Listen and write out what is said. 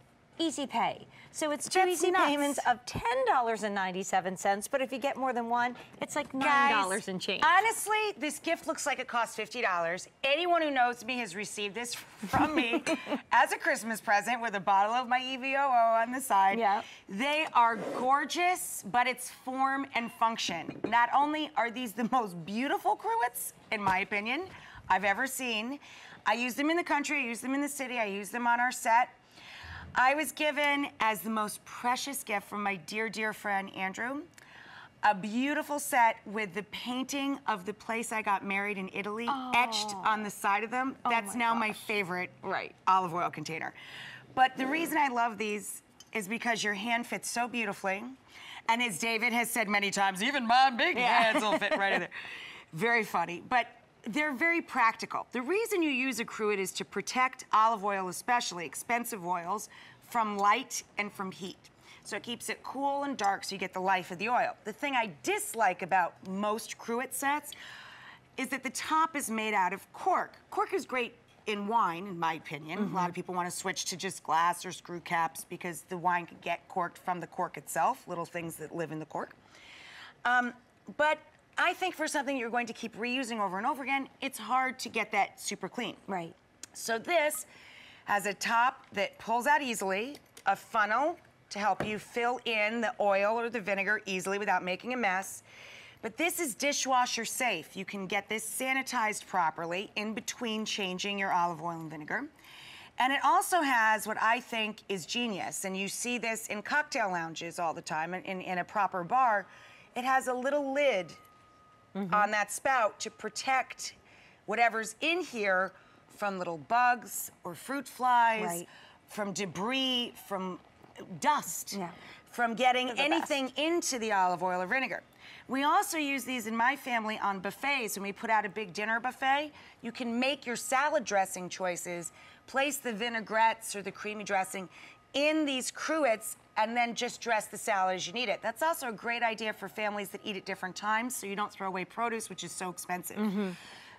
Easy Pay. So it's two That's easy nuts. payments of $10.97, but if you get more than one, it's like $9 Guys, and change. Honestly, this gift looks like it costs $50. Anyone who knows me has received this from me as a Christmas present with a bottle of my EVOO on the side. Yeah. They are gorgeous, but it's form and function. Not only are these the most beautiful cruets, in my opinion, I've ever seen, I use them in the country, I use them in the city, I use them on our set. I was given as the most precious gift from my dear, dear friend Andrew, a beautiful set with the painting of the place I got married in Italy etched oh. on the side of them. Oh That's my now my favorite Right. olive oil container. But the reason I love these is because your hand fits so beautifully. And as David has said many times, even my big hands will fit right in there. Very funny. But they're very practical. The reason you use a cruet is to protect olive oil, especially expensive oils, from light and from heat. So it keeps it cool and dark so you get the life of the oil. The thing I dislike about most cruet sets is that the top is made out of cork. Cork is great in wine, in my opinion. A lot of people want to switch to just glass or screw caps because the wine could get corked from the cork itself, little things that live in the cork. Um, but I think for something you're going to keep reusing over and over again, it's hard to get that super clean. right. So this has a top that pulls out easily, a funnel to help you fill in the oil or the vinegar easily without making a mess. But this is dishwasher safe. You can get this sanitized properly in between changing your olive oil and vinegar. And it also has what I think is genius, and you see this in cocktail lounges all the time, in, in, in a proper bar. It has a little lid on that spout to protect whatever's in here from little bugs or fruit flies, Right. from debris, from dust, Yeah. from getting anything into the olive oil or vinegar. We also use these in my family on buffets. When we put out a big dinner buffet, you can make your salad dressing choices, place the vinaigrettes or the creamy dressing in these cruets, and then just dress the salad as you need it. That's also a great idea for families that eat at different times, so you don't throw away produce, which is so expensive.